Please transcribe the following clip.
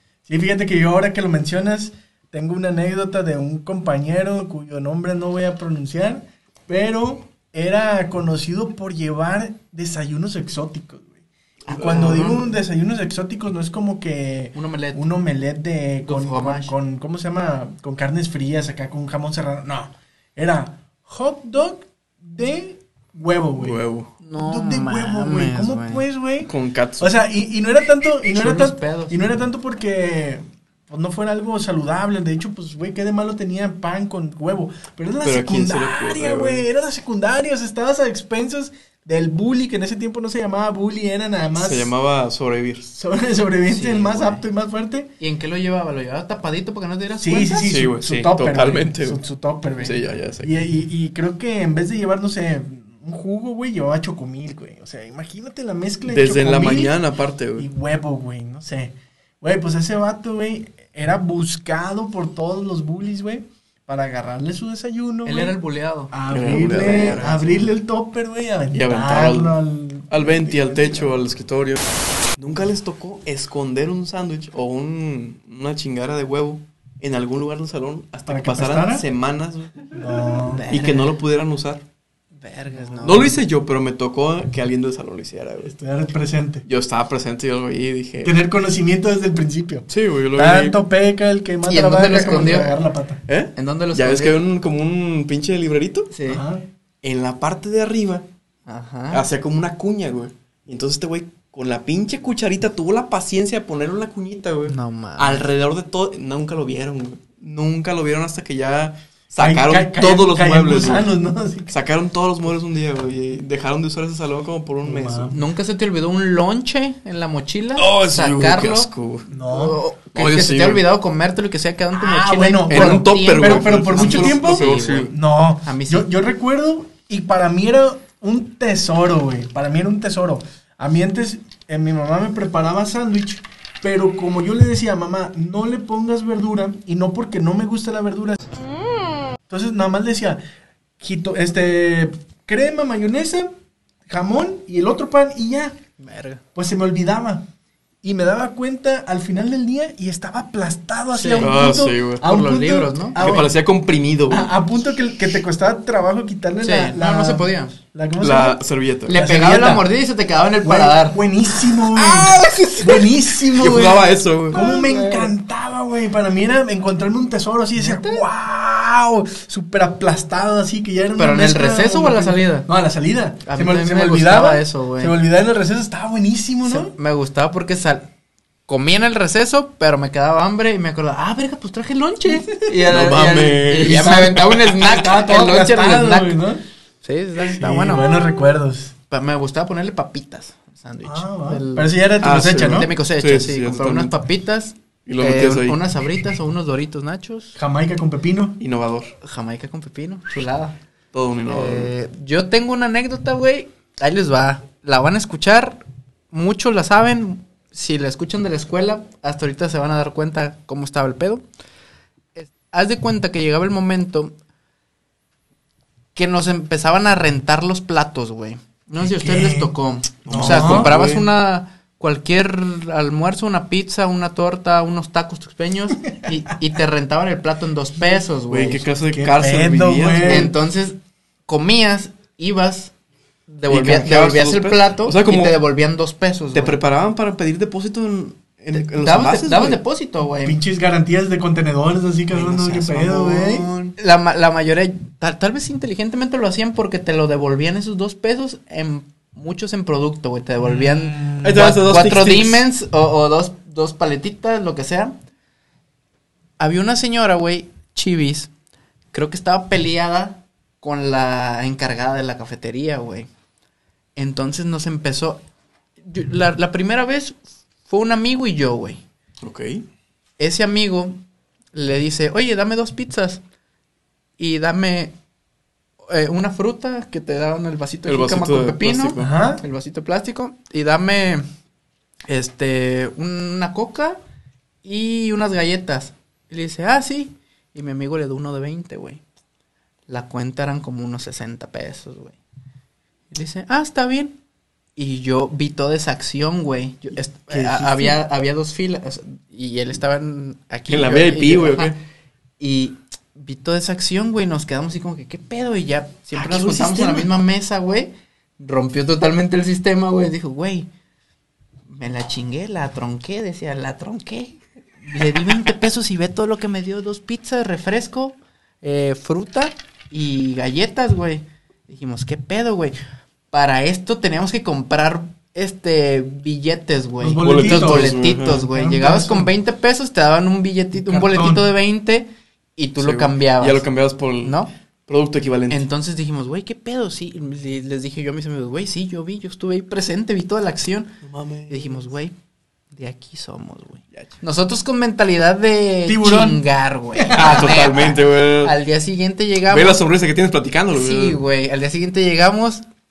Sí, fíjate que yo ahora que lo mencionas, tengo una anécdota de un compañero cuyo nombre no voy a pronunciar, pero era conocido por llevar desayunos exóticos, güey. Y cuando digo un desayunos exóticos no es como que Un omelette. un omelette de con, Con fromage. con- con- ¿cómo se llama? Con carnes frías acá con jamón serrano, no. Era hot dog de huevo, güey. Huevo. Hot No dog de huevo, güey. mames, ¿Cómo güey. pues, güey? Con katsu. O sea, y, y no era tanto, y no era Son los tan- pedos. y no era tanto porque pues, no fuera algo saludable. De hecho, pues, güey, qué de malo tenía pan con huevo. Pero era la Pero ¿a quién se le secundaria, ocurre, güey? güey. Era la secundaria. O sea, estabas a expensas del bully, que en ese tiempo no se llamaba bully, era nada más Se llamaba sobrevivir. sobre, sobreviviente, Sí, el más güey. apto y más fuerte. ¿Y en qué lo llevaba? ¿Lo llevaba tapadito para que no te dieras Sí, sí, cuenta? sí, Sí, su, güey, su sí, topper, güey. totalmente, Su, güey. su topper, güey. Sí, ya, ya sé. Y, y- y creo que en vez de llevar, no sé, un jugo, güey, llevaba chocomil, güey. O sea, imagínate la mezcla de Desde en la chocomil mañana, aparte, Y güey. huevo, güey, no sé. Güey, pues ese vato, güey, era buscado por todos los bullies, güey, para agarrarle su desayuno, Él güey. era el buleado. Ah, Abrirle, Era- abrirle el topper, güey, aventarlo aventarlo al... Al 20, al techo, al escritorio. ¿Nunca les tocó esconder un sándwich o un- una chingara de huevo en algún lugar del salón hasta ¿Para que, que pasaran apestara? semanas güey, No. y que no lo pudieran usar? Vergas, no. No lo hice yo, pero me tocó que alguien del salón lo hiciera, güey. Estudiar el presente. Yo estaba presente y yo lo vi y dije... Tener conocimiento desde el principio. Sí, güey, yo lo vi. Tanto peca el que mata ¿Y en la dónde lo vaca como el que escondió? agarra la pata. ¿Eh? ¿En dónde lo ¿Ya ves que escondió? había un, como un pinche librerito? Sí. Ajá. En la parte de arriba Ajá. hacía como una cuña, güey. Y entonces este güey con la pinche cucharita tuvo la paciencia de poner una cuñita, güey. No mames. Ah. Alrededor de todo, nunca lo vieron, güey. Nunca lo vieron hasta que ya sacaron Caen- ca- todos los caen muebles, güey. gusanos, ¿no? Así que- Sacaron todos los muebles un día, güey. y Dejaron de usar ese salón como por un No mes. güey. mames. ¿Nunca se te olvidó un lonche en la mochila? Oh, sí, güey, qué asco, güey. No. O- que, Oye, que sí, se te ha güey. olvidado comértelo y que se ha quedado en tu Ah, mochila. bueno, y en por un un topper, tiempo. Pero, pero por Sí, mucho lo- tiempo. lo peor, Sí, sí, güey. güey. No, A mí sí. yo, yo recuerdo y para mí era un tesoro, güey. Para mí era un tesoro. A mí antes, eh, mi mamá me preparaba sándwich, pero como yo le decía, mamá, no le pongas verdura y no porque no me gusta la verdura. Entonces nada más decía, jito- este, crema, mayonesa, jamón y el otro pan y ya. Verga. Pues se me olvidaba. y me daba cuenta al final del día y estaba aplastado hacia Sí. un Ah, punto. sí, güey. a un Por los punto- libros, ¿no? a que un- parecía comprimido, güey. a, a punto que, que te costaba trabajo quitarle Sí, la, la- no, no se podía. La, ¿cómo se La llama? servilleta. Le La pegaba servilleta. la mordida y se te quedaba en el Güey, paladar. Buenísimo, güey. Ah, Buenísimo, Yo güey. jugaba eso, güey. Cómo me encantaba, güey. Para mí era encontrarme un tesoro así, decía, wow, súper aplastado así que ya era una ¿Pero en el mezcla receso o a la salida? No, a la salida. A se mí me, también se me me gustaba olvidaba eso, güey. Se me olvidaba en el receso, estaba buenísimo, Se- ¿no? me gustaba porque sal... comía en el receso, pero me quedaba hambre y me acordaba, ah, verga, pues traje lonche. Y, a la- No y a- mames. y ya me aventaba un Estaba snack. todo el lonche era el aplastado, snack. güey, ¿no? Sí, está, está Sí, bueno. Buenos recuerdos. Pa- me gustaba ponerle papitas al sándwich. Ah, va. El- Pero eso ya era de tu Ah, cosecha, sí. ¿no? De mi cosecha, Sí, sí. sí, compraba unas totalmente. papitas, Y lo eh, metías ahí. unas sabritas o unos doritos nachos, Jamaica con pepino. Innovador. jamaica con pepino, chulada. Todo un innovador. Eh, yo tengo una anécdota, güey. Ahí les va. La van a escuchar. Muchos la saben. Si la escuchan de la escuela, hasta ahorita se van a dar cuenta cómo estaba el pedo. Es- Haz de cuenta que llegaba el momento que nos empezaban a rentar los platos, güey. No sé si a ustedes ¿Qué? les tocó. No, o sea, comprabas güey. una cualquier almuerzo, una pizza, una torta, unos tacos tuxpeños y, y te rentaban el plato en dos pesos, Güey, güey. qué clase qué de cárcel pedo, vivías, güey. güey. Entonces, comías, ibas, Y devolvías, canjeabas devolvías tus el dos pesos. plato O sea, como y te devolvían dos pesos. Te güey. preparaban para pedir depósito en, en, Te- en los dabas, envases, dabas güey. depósito, güey. Pinches garantías de contenedores así, cabrón, no, qué seas pedo, güey. mamón. La, ma- la mayoría, tal, tal vez inteligentemente lo hacían porque te lo devolvían esos dos pesos en muchos en producto, güey. Te devolvían Ahí te vas a cua- dos cuatro Tic Tics. dimens o, o dos, dos paletitas, lo que sea. Había una señora, güey, Chivis, creo que estaba peleada con la encargada de la cafetería, güey. Entonces nos empezó... yo- la, la primera vez fue un amigo y yo, güey Ok. ese amigo le dice, oye, dame dos pizzas y dame eh, una fruta que te daban el vasito de El jícama vasito con de pepino, plástico. Ajá. el vasito de plástico, y dame este una coca y unas galletas. Y le dice, ah, sí. Y mi amigo le da uno de 20, güey. La cuenta eran como unos 60 pesos, güey. Y le dice, ah, está bien. Y yo vi toda esa acción, güey. Yo est- ¿Qué eh, a- dijiste? había, había dos filas o sea, y él estaba en- aquí. En la yo- VIP, y yo, güey, ¿o ajá. qué? Y vi toda esa acción, güey. Nos quedamos así como que, ¿qué pedo? Y ya siempre Ah, nos ¿qué buen juntamos en la sistema? misma mesa, güey. Rompió totalmente el sistema, güey. Dijo, güey, me la chingué, la tronqué, decía, la tronqué. Le di 20 pesos y ve todo lo que me dio, dos pizzas, refresco, eh, fruta y galletas, güey. Dijimos, ¿qué pedo, güey? Para esto teníamos que comprar este billetes, güey. Los boletitos, Los güey, boletitos, ajá. güey. Era un Llegabas gasto. con 20 pesos, te daban un billetito, un Cartón. boletito de 20 y tú Sí, lo güey. cambiabas. Ya lo cambiabas por el ¿No? producto equivalente. Entonces dijimos, güey, ¿qué pedo? Sí, y le- les dije yo a mis amigos, güey, sí, yo vi, yo estuve ahí presente, vi toda la acción. No mames. Y dijimos, güey, de aquí somos, güey. Ya, ch- Nosotros con mentalidad de Tiburón. chingar, güey. Ah, totalmente, güey. Al día siguiente Ve la llegamos. sonrisa que tienes platicando, güey. Sí, güey. Al día siguiente llegamos